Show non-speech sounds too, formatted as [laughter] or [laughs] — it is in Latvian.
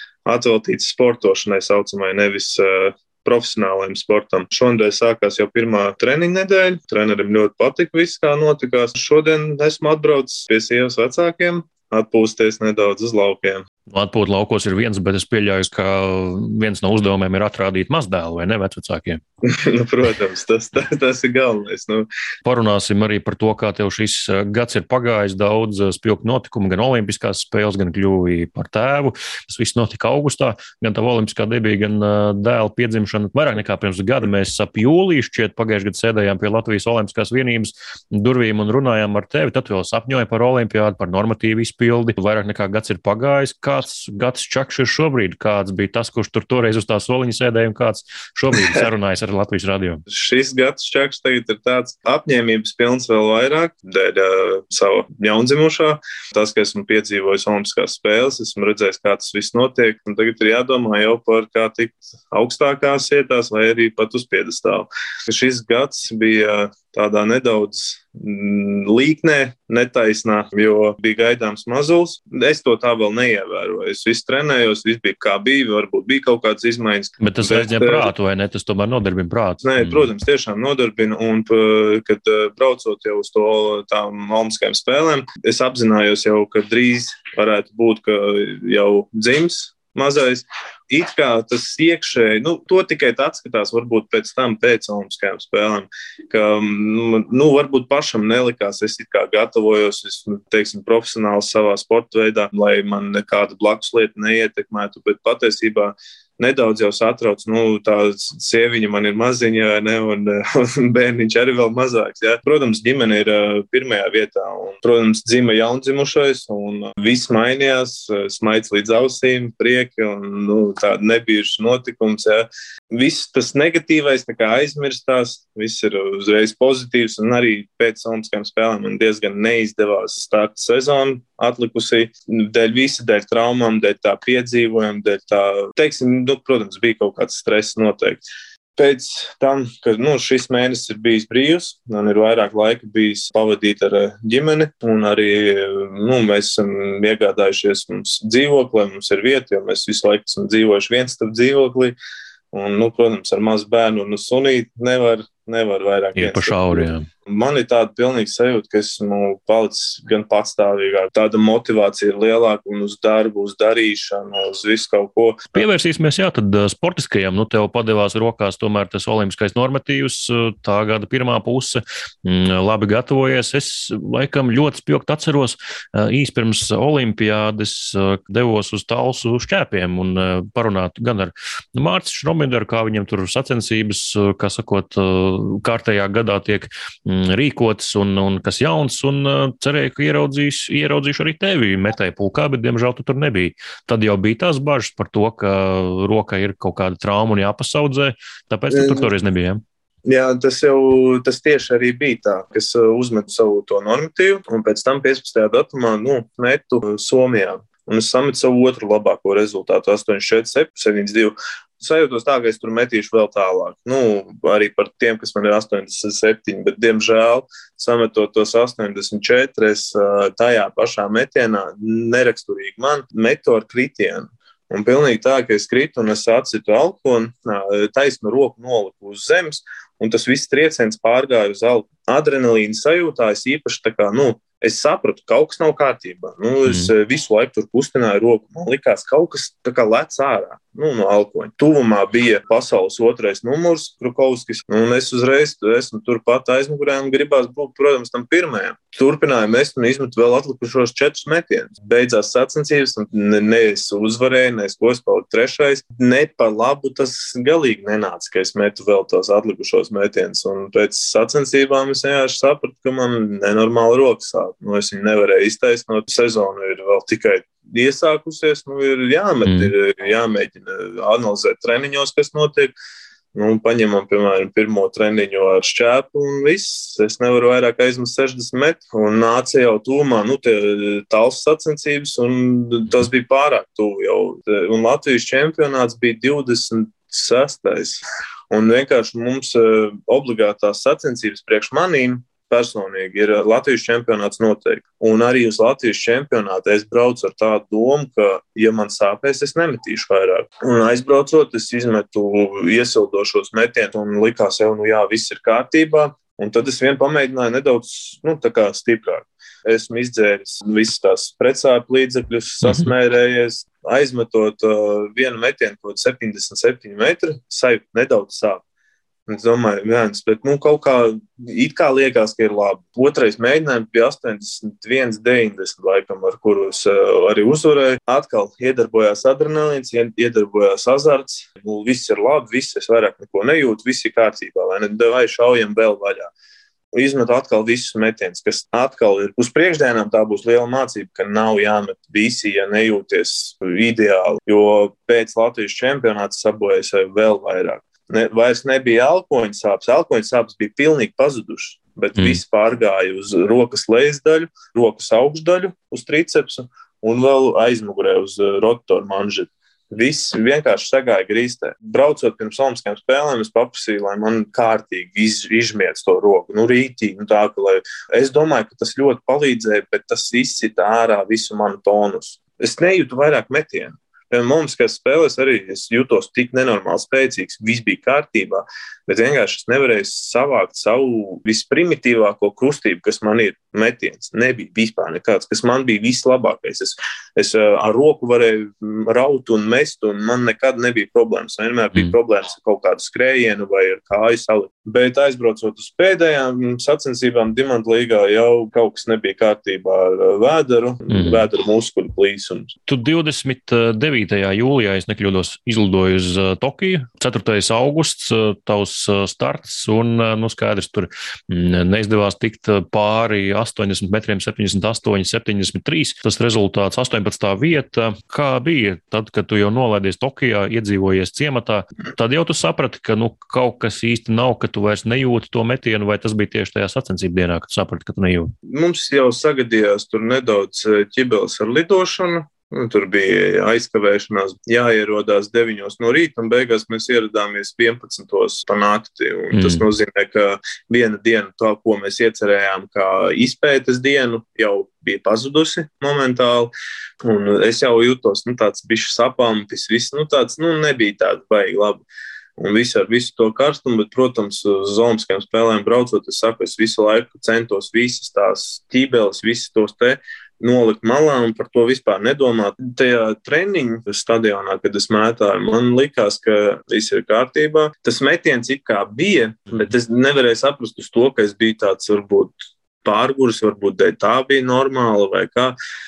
atveltīts sportošanai saucamai, nevis uh, profesionālajiem sportam. Šonadēļ sākās jau pirmā treniņa nedēļa. Trenerim ļoti patika viss, kā notikās. Šodien esmu atbraucis pie sievas vecākiem, atpūsties nedaudz uz laukiem. Atpūta laukos ir viens, bet es pieļauju, ka viens no uzdevumiem ir atrādīt mazdēlu vai ne vecākiem. [laughs] nu, protams, tas, tas, tas ir galvenais. Nu. Parunāsim arī par to, kā tev šis eh, gads ir pagājis. Daudz eh, spilgtu notikumu, gan Olimpiskās spēles, gan kļuvi par tēvu. Tas viss notika augustā, gan tā Olimpiskā debija, gan eh, dēla piedzimšana. Vairāk nekā pirms gada mēs ap jūliju šķiet pagājušajā gadā sēdējām pie Latvijas Olimpiskās vienības durvīm un runājām ar tevi. Tad vēl sapņoja par olimpiādu, par normatīvu izpildi. Vairāk nekā gads ir pagājis. Kā kāds gads čakš ir šobrīd, kāds bija tas, kurš tur toreiz uz tā soliņa sēdēja un kāds šobrīd [laughs] sarunājas ar Latvijas radio? Šis gads čakš tagad ir tāds apņēmības pilns vēl vairāk dēļ uh, sava jaundzimušā. Tas, ka esmu piedzīvojis Olimpiskās spēles, esmu redzējis, kā tas viss notiek, tagad ir jādomā jau par kā tikt augstākās vietās vai arī pat uz piedestālu. Šis gads bija tādā nedaudz līknē, netaisnā, jo bija gaidāms mazulis. Es to tā vēl neievēroju. Es visu trenējos, viss bija kā bija, varbūt bija kaut kādas izmaiņas. Bet tas aizņem eh, prātu, vai ne? Tas tomēr nodarbina prātu. Nē, mm. protams, tiešām nodarbina. Un, kad eh, braucot jau uz to tām Olimpiskajām spēlēm, es apzinājos jau, ka drīz varētu būt, ka jau dzims mazais. It kā tas iekšēji, nu, to tikai atskatās, varbūt pēc tam, pēc Olimpiskajām spēlēm, ka, nu, nu, varbūt pašam nelikās, es kā gatavojos, es, nu, teiksim, profesionāli savā sporta veidā, lai man nekāda blakus lieta neietekmētu, bet patiesībā nedaudz jau satrauc. Nu, tā sieviņa man ir maziņa, ne, un, [laughs] un bērniņš arī vēl mazāks. Ja. Protams, ģimene ir uh, pirmajā vietā. Un, protams, dzima jaundzimušais, un uh, viss mainījās. Smaids līdz ausīm, prieki un nu, tāda nebijuša notikums. Ja. Viss tas negatīvais aizmirstās, viss ir uzreiz pozitīvs. Un arī pēc Olimpiskajām spēlēm man diezgan neizdevās starta sezonu atlikusī. Dēļ visa, dēļ traumām, dēļ tā piedzīvojuma, dēļ tā, teiksim, nu, protams, bija kaut kāds stress noteikti. Pēc tam, kad nu, šis mēnesis ir bijis brīvs, man ir vairāk laika bijis pavadīt ar eh, ģimeni, un arī nu, mēs esam iegādājušies mums dzīvokli, mums ir vieta, jo mēs visu laiku esam dzīvojuši viens starp dzīvoklī. Un, nu, protams, ar mazu bērnu un sunīti nevar, nevar vairāk. Ir pa šauriem. Man ir tāda pilnīga sajūta, ka esmu palicis gan patstāvīgāk. Tāda motivācija ir lielāka un uz darbu, uz darīšanu, uz visu kaut ko. Pievērsīsimies, jā, tad sportiskajam. Nu, tev padevās rokās tomēr tas olimpiskais normatīvs, tā gada pirmā puse. Mm, labi gatavojies. Es laikam ļoti spilgt atceros īsi pirms olimpiādes devos uz talsu šķēpiem un parunāt gan ar Mārcis Šromideru, kā viņam tur sacensības, kā sakot, kārtējā gadā tiek Mm, rīkots un, un kas jauns, un uh, cerēju, ka ieraudzīs, ieraudzīšu arī tevi metēju pulkā, bet, diemžēl, tu tur nebija. Tad jau bija tās bažas par to, ka roka ir kaut kāda trauma un jāpasaudzē, tāpēc tu tur toreiz nebija. Jā, tas jau tas tieši arī bija tā, kas uh, uzmetu savu to normatīvu, un pēc tam 15. datumā nu, metu Somijā. Un es sametu savu otru labāko rezultātu, 8,47, 72 sajūtos tā, ka es tur metīšu vēl tālāk. Nu, arī par tiem, kas man ir 87, bet, diemžēl, sametot tos 84, es tajā pašā metienā, neraksturīgi man, metu ar kritienu. Un pilnīgi tā, ka es kritu un es atsitu alkoholu, taisnu roku noliku uz zemes, un tas viss trieciens pārgāja uz alkoholu. Adrenalīna sajūtā es īpaši tā kā, nu, es sapratu, ka kaut kas nav kārtībā. Nu, es mm. visu laiku tur kustināju roku. Man liekas, ka kaut kas tā kā lec ārā nu, no alkoņa. Tuvumā bija pasaules otrais numurs, Krukovskis. Un es uzreiz esmu turpat aizmugurē un gribās būt, protams, tam pirmajam. Turpināju mest un izmetu vēl atlikušos četrus metienus. Beidzās sacensības, un ne, ne es uzvarēju, ne es ko es paliku trešais. Ne par labu tas galīgi nenāca, ka es metu vēl tos atlikušos metienus. Un pēc sacensībām es vienkārši sapratu, ka man nenormāli rokas sāp. Nu, es viņu nevarēju iztaisnot. Sezona ir vēl tikai iesākusies, nu, ir jāmet, mm. ir jāmēģina analizēt treniņos, kas notiek. Nu, paņemam, piemēram, pirmo treniņu ar šķēpu, un viss. Es nevaru vairāk aizmest 60 metrus. Un nāca jau tūmā, nu, tāls sacensības, un tas bija pārāk tuvu jau. Un Latvijas čempionāts bija 26. Un vienkārši mums eh, obligātās sacensības priekš manīm personīgi ir Latvijas čempionāts noteikti. Un arī uz Latvijas čempionātu es braucu ar tādu domu, ka, ja man sāpēs, es nemetīšu vairāk. Un aizbraucot, es izmetu iesildošos metienus un likās, jau, nu jā, viss ir kārtībā. Un tad es vien pamēģināju nedaudz nu, stiprāk. Esmu izdzēris visas tās precāpju līdzekļus, mhm. sasmērējies, aizmetot uh, vienu metienu, kaut 77 metru, sajūta nedaudz sāp. Es domāju, viens, bet nu, kaut kā it kā liekas, ka ir labi. Otrais mēģinājums bija 81, 90, laikam, ar kurus uh, arī uzvarēju. Atkal iedarbojās adrenalīns, iedarbojās azarts. Nu, viss ir labi, viss es vairāk neko nejūtu, viss ir kārtībā, vai ne? Vai šaujam vēl vaļā. Izmet atkal visus metienus, kas atkal ir uz priekšdienām. Tā būs liela mācība, ka nav jāmet visi, ja nejūties ideāli. Jo pēc Latvijas čempionāta sabojājas vēl vairāk ne, vairs nebija elkoņa sāpes. Elkoņa sāpes bija pilnīgi pazudušas, bet mm. viss pārgāja uz rokas lejas daļu, rokas augšdaļu, uz tricepsu un vēl aizmugurē uz uh, rotoru manžetu. Viss vienkārši sagāja grīstē. Braucot pirms Olimpiskajām spēlēm, es paprasīju, lai man kārtīgi iz, izmiet to roku. Nu, rītīgi, nu, tā, ka, lai... Es domāju, ka tas ļoti palīdzēja, bet tas izsita ārā visu manu tonusu. Es nejūtu vairāk metienu. Mums, kas spēlēs, arī es jutos tik nenormāli spēcīgs, viss bija kārtībā, bet vienkārši es nevarēju savākt savu visprimitīvāko kustību, kas man ir metiens. Nebija vispār nekāds, kas man bija vislabākais. Es, es ar roku varēju raut un mest, un man nekad nebija problēmas. Vienmēr bija mm. problēmas ar kaut kādu skrējienu vai ar kāju salikt. Bet aizbraucot uz pēdējām sacensībām, Dimanta līgā jau kaut kas nebija kārtībā ar vēderu, mm. vēderu muskuļu plīsums. Tu 29. Jūlijā, ja nekļūdos, izlidoji uz Tokiju. 4. augusts, tavs starts, un nu, skaidrs, tur neizdevās tikt pāri 80 metriem, 78, 73. Tas rezultāts 18. vieta. Kā bija tad, kad tu jau nolaidies Tokijā, iedzīvojies ciematā? Tad jau tu saprati, ka nu, kaut kas īsti nav, ka tu vairs nejūti to metienu, vai tas bija tieši tajā sacensību dienā, kad saprati, ka tu nejūti? Mums jau sagadījās tur nedaudz eh, ķibeles ar lidošanu. Nu, tur bija aizkavēšanās, jāierodās 9 no rīta, un beigās mēs ieradāmies 11. pa nakti. Mm. Tas nozīmē, ka viena diena, to, ko mēs iecerējām, kā izpētes dienu, jau bija pazudusi momentāli. Un es jau jutos nu, tāds bišķi sapāmtis, viss nu, tāds nu, nebija tāds baigi labi un visu ar visu to karstumu. Bet, protams, uz Zombijām spēlēm braucot, es saku, es visu laiku centos visas tās ķībeles, visas tos te nolikt malā un par to vispār nedomāt. Tajā treniņu stadionā, kad es mētāju, man likās, ka viss ir kārtībā. Tas metiens it kā bija, bet es nevarēju saprast uz to, ka es biju tāds varbūt pārgurs, varbūt tā bija normāla vai kā.